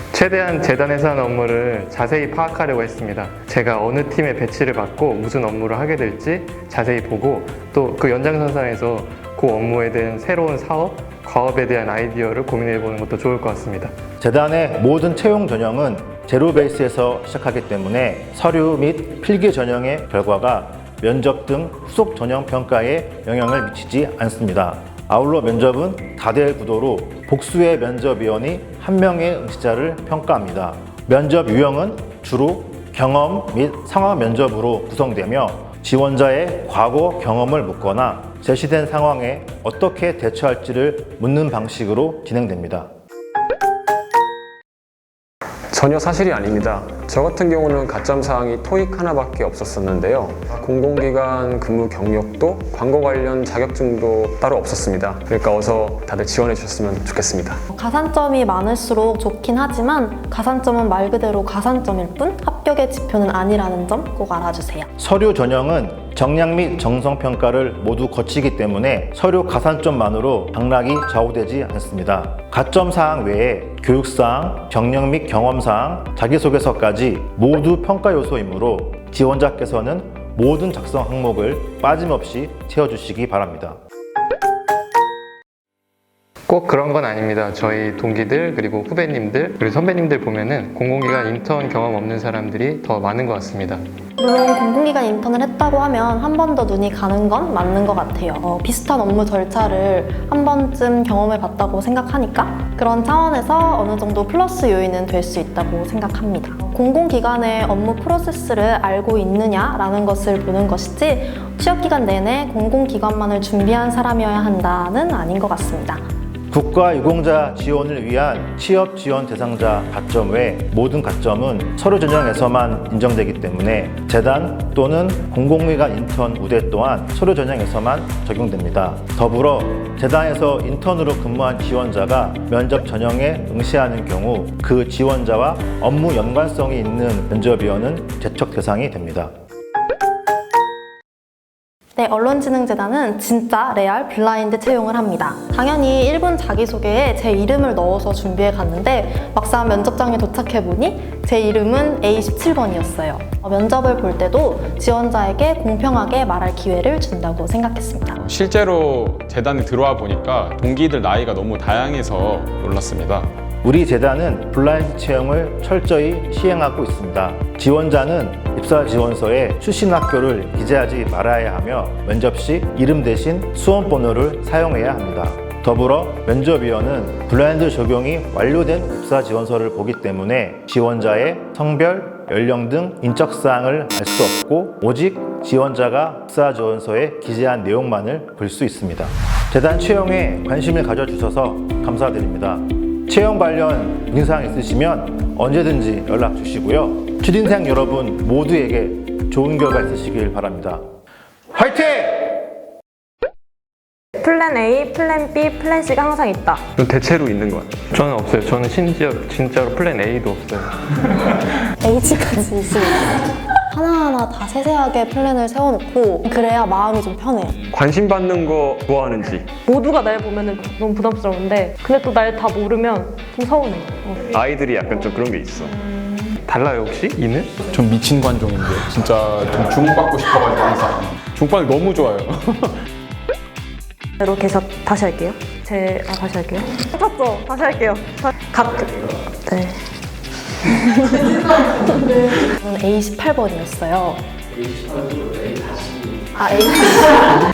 최대한 재단에서 하는 업무를 자세히 파악하려고 했습니다. 제가 어느 팀에 배치를 받고 무슨 업무를 하게 될지 자세히 보고 또 그 연장선상에서 그 업무에 대한 새로운 사업, 과업에 대한 아이디어를 고민해 보는 것도 좋을 것 같습니다. 재단의 모든 채용 전형은 제로 베이스에서 시작하기 때문에 서류 및 필기 전형의 결과가 면접 등 후속 전형 평가에 영향을 미치지 않습니다. 아울러 면접은 다대 구도로 복수의 면접위원이 한 명의 응시자를 평가합니다. 면접 유형은 주로 경험 및 상황 면접으로 구성되며 지원자의 과거 경험을 묻거나 제시된 상황에 어떻게 대처할지를 묻는 방식으로 진행됩니다. 전혀 사실이 아닙니다. 저 같은 경우는 가점 사항이 토익 하나밖에 없었었는데요. 공공기관 근무 경력도 광고 관련 자격증도 따로 없었습니다. 그러니까 어서 다들 지원해 주셨으면 좋겠습니다. 가산점이 많을수록 좋긴 하지만 가산점은 말 그대로 가산점일 뿐 합격의 지표는 아니라는 점 꼭 알아주세요. 서류 전형은 정량 및 정성 평가를 모두 거치기 때문에 서류 가산점만으로 당락이 좌우되지 않습니다. 가점 사항 외에 교육사항, 경력 및 경험사항, 자기소개서까지 모두 평가 요소이므로 지원자께서는 모든 작성 항목을 빠짐없이 채워주시기 바랍니다. 꼭 그런 건 아닙니다. 저희 동기들 그리고 후배님들 그리고 선배님들 보면은 공공기관 인턴 경험 없는 사람들이 더 많은 것 같습니다. 물론 공공기관 인턴을 했다고 하면 한 번 더 눈이 가는 건 맞는 것 같아요. 어, 비슷한 업무 절차를 한 번쯤 경험해 봤다고 생각하니까 그런 차원에서 어느 정도 플러스 요인은 될 수 있다고 생각합니다. 공공기관의 업무 프로세스를 알고 있느냐라는 것을 보는 것이지 취업기간 내내 공공기관만을 준비한 사람이어야 한다는 아닌 것 같습니다. 국가 유공자 지원을 위한 취업 지원 대상자 가점 외 모든 가점은 서류 전형에서만 인정되기 때문에 재단 또는 공공기관 인턴 우대 또한 서류 전형에서만 적용됩니다. 더불어 재단에서 인턴으로 근무한 지원자가 면접 전형에 응시하는 경우 그 지원자와 업무 연관성이 있는 면접위원은 제척 대상이 됩니다. 네, 언론진흥재단은 진짜 레알 블라인드 채용을 합니다. 당연히 1분 자기소개에 제 이름을 넣어서 준비해 갔는데 막상 면접장에 도착해 보니 제 이름은 A17번이었어요. 면접을 볼 때도 지원자에게 공평하게 말할 기회를 준다고 생각했습니다. 실제로 재단에 들어와 보니까 동기들 나이가 너무 다양해서 놀랐습니다. 우리 재단은 블라인드 채용을 철저히 시행하고 있습니다. 지원자는 입사 지원서에 출신 학교를 기재하지 말아야 하며 면접 시 이름 대신 수험 번호를 사용해야 합니다. 더불어 면접위원은 블라인드 적용이 완료된 입사 지원서를 보기 때문에 지원자의 성별, 연령 등 인적 사항을 알 수 없고 오직 지원자가 입사 지원서에 기재한 내용만을 볼 수 있습니다. 재단 채용에 관심을 가져주셔서 감사드립니다. 채용 관련 문의사항 있으시면 언제든지 연락 주시고요. 취준생 여러분 모두에게 좋은 결과 있으시길 바랍니다. 화이팅! 플랜 A, 플랜 B, 플랜 C가 항상 있다. 이건 대체로 있는 것 같아요. 저는 없어요. 저는 심지어 진짜로 플랜 A도 없어요. H까지 있습니다. 하나하나 다 세세하게 플랜을 세워놓고 그래야 마음이 좀 편해요. 관심 받는 거 좋아하는지, 모두가 날 보면 너무 부담스러운데 근데 또 날 다 모르면 좀 서운해. 어. 아이들이 약간 좀 그런 게 있어. 달라요 혹시 이는? 전 미친 관종인데 진짜 좀 주목받고 싶어가지고 항상 주목받기 너무 좋아요. 대로 계속 다시 할게요. 제, 아, 다시 할게요. 쳤죠? 다시 할게요. 다- 각, 네. 저는 A18번이었어요. 아, A